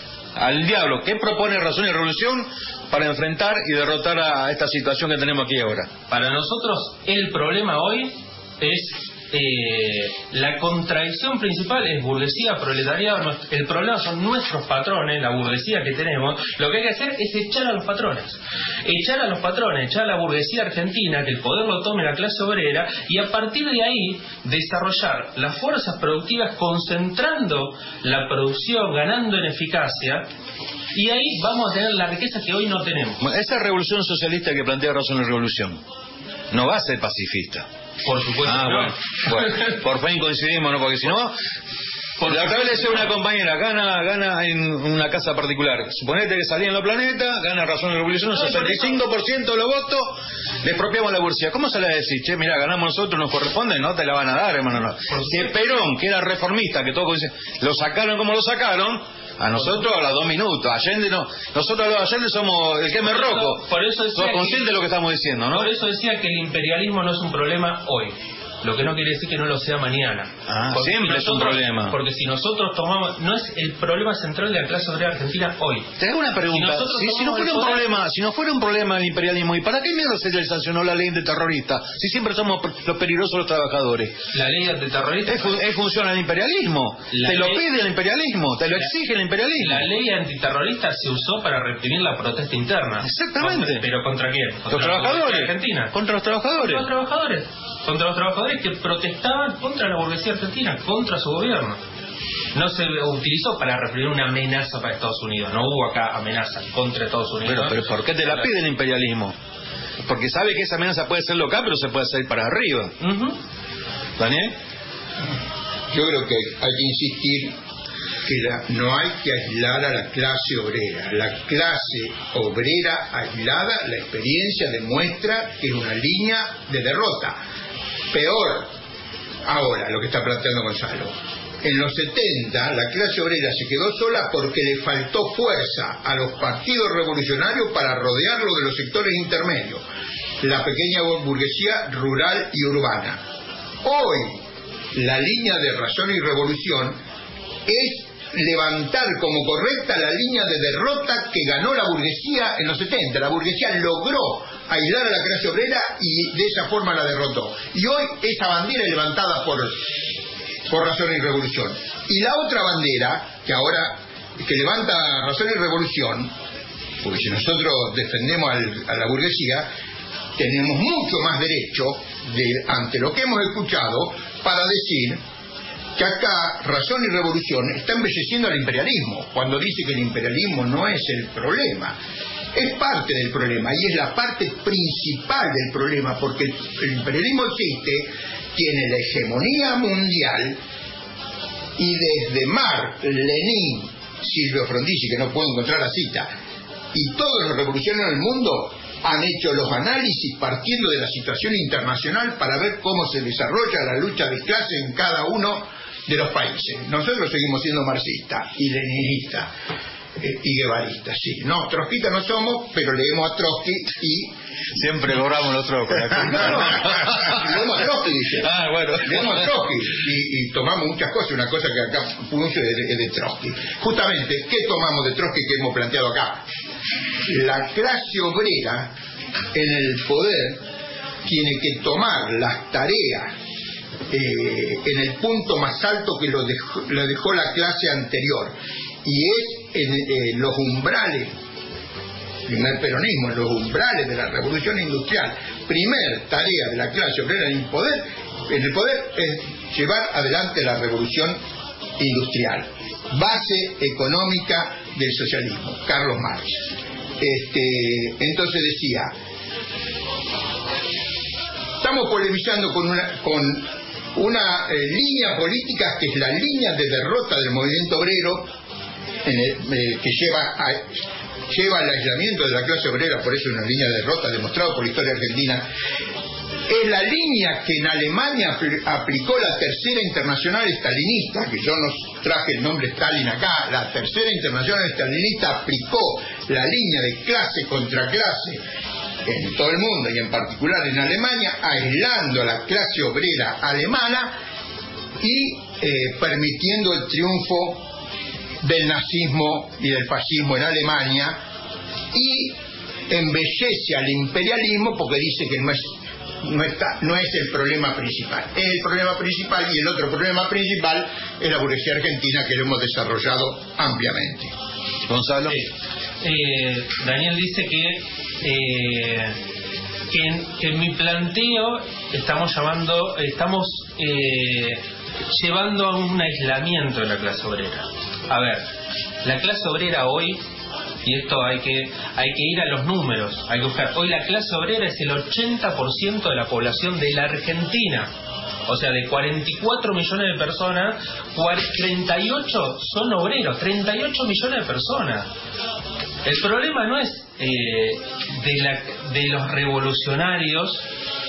al diablo. ¿Qué propone razón y revolución para enfrentar y derrotar a esta situación que tenemos aquí ahora? Para nosotros el problema hoy es eh, la contradicción principal es burguesía, proletariado. El problema son nuestros patrones, la burguesía que tenemos. Lo que hay que hacer es echar a los patrones. Echar a los patrones, echar a la burguesía argentina, que el poder lo tome la clase obrera y a partir de ahí desarrollar las fuerzas productivas concentrando la producción, ganando en eficacia. Y ahí vamos a tener la riqueza que hoy no tenemos. Esa revolución socialista que plantea razón y revolución no va a ser pacifista. Por supuesto Ah, que no. bueno. Bueno, por fin coincidimos, ¿no? Porque si no... la otra vez le decía una compañera, gana, gana en una casa particular. Suponete que salía en los planetas, gana Razón y Revolución, por 65% de los votos, le expropiamos la burguesía. ¿Cómo se la decís? Che, mira, ganamos nosotros, nos corresponde, no te la van a dar, hermano. No. Que Perón, que era reformista, que todo lo sacaron como lo sacaron, a nosotros a los dos minutos. Allende no. Nosotros los Allende somos el que me Por eso- roco. por eso decía Sos que- consciente de lo que estamos diciendo, ¿no? Por eso decía que el imperialismo no es un problema hoy. Lo que no quiere decir que no lo sea mañana. Ah, siempre si es un problema. Porque si nosotros tomamos... No es el problema central de la clase obrera argentina hoy. Te hago una pregunta. Si nosotros Si, si no fuera un poder- problema, si no fuera un problema el imperialismo, ¿y para qué miedo se le sancionó la ley de terrorista? Si siempre somos los peligrosos los trabajadores. La ley antiterrorista... Es, fu- es función al imperialismo. La te lo pide el imperialismo, te lo La- exige el imperialismo. La ley antiterrorista se usó para reprimir la protesta interna. Exactamente. Contra- ¿Pero contra quién? los Contra trabajadores. argentina. Contra los Contra trabajadores. los trabajadores. Contra los trabajadores que protestaban contra la burguesía argentina, contra su gobierno. No se utilizó para reprimir una amenaza para Estados Unidos. No hubo acá amenaza contra Estados Unidos. Pero, pero ¿por qué te la pide el imperialismo? Porque sabe que esa amenaza puede ser local, pero se puede hacer para arriba. Ujú. ¿Daniel? Yo creo que hay que insistir que la- no hay que aislar a la clase obrera. La clase obrera aislada, la experiencia demuestra que es una línea de derrota. Peor ahora lo que está planteando Gonzalo. En los 70 la clase obrera se quedó sola porque le faltó fuerza a los partidos revolucionarios para rodearlo de los sectores intermedios, la pequeña burguesía rural y urbana. Hoy la línea de razón y revolución es levantar como correcta la línea de derrota que ganó la burguesía en los 70. La burguesía logró aislar a la clase obrera y de esa forma la derrotó. Y hoy esa bandera es levantada por, por razón y revolución. Y la otra bandera, que ahora que levanta razón y revolución, porque si nosotros defendemos al- a la burguesía, tenemos mucho más derecho de, ante lo que hemos escuchado para decir que acá Razón y Revolución está embelleciendo al imperialismo, cuando dice que el imperialismo no es el problema. Es parte del problema y es la parte principal del problema, porque el, el imperialismo existe, tiene la hegemonía mundial y desde Marx, Lenin, Silvio Frondizi, que no puedo encontrar la cita, y todos los revolucionarios del mundo han hecho los análisis partiendo de la situación internacional para ver cómo se desarrolla la lucha de clase en cada uno de los países. Nosotros seguimos siendo marxistas y leninistas y guevaristas, sí. No, trotskistas no somos, pero leemos a Trotsky y... Siempre logramos los trozos. No, no, leemos a Trotsky, dice. Ah, bueno. Leemos a Trotsky y, y tomamos muchas cosas, una cosa que acá pronuncio es de, de Trotsky. Justamente, ¿qué tomamos de Trotsky que hemos planteado acá? La clase obrera en el poder tiene que tomar las tareas eh, en el punto más alto que lo dejó, lo dejó la clase anterior y es en eh, los umbrales primer peronismo, en los umbrales de la revolución industrial, primer tarea de la clase obrera en el poder, en el poder es llevar adelante la revolución industrial, base económica del socialismo, Carlos Marx. Este, entonces decía, estamos polemizando con una, con una eh, línea política que es la línea de derrota del movimiento obrero eh, que lleva a, lleva al aislamiento de la clase obrera, por eso es una línea de derrota demostrado por la historia argentina. Es la línea que en Alemania apl- aplicó la tercera internacional estalinista, que yo no traje el nombre Stalin acá, la tercera internacional estalinista aplicó la línea de clase contra clase en todo el mundo y en particular en Alemania, aislando a la clase obrera alemana y eh, permitiendo el triunfo del nazismo y del fascismo en Alemania y embellece al imperialismo porque dice que no es no, está, no es el problema principal. Es el problema principal y el otro problema principal es la burguesía argentina que lo hemos desarrollado ampliamente. Gonzalo. Eh, Daniel dice que, eh, que, en, que en mi planteo estamos llamando, estamos eh, llevando a un aislamiento de la clase obrera. A ver, la clase obrera hoy, y esto hay que, hay que ir a los números, hay que buscar, hoy la clase obrera es el 80% de la población de la Argentina. O sea, de 44 millones de personas, cuar- 38 son obreros, 38 millones de personas. El problema no es eh, de, la- de los revolucionarios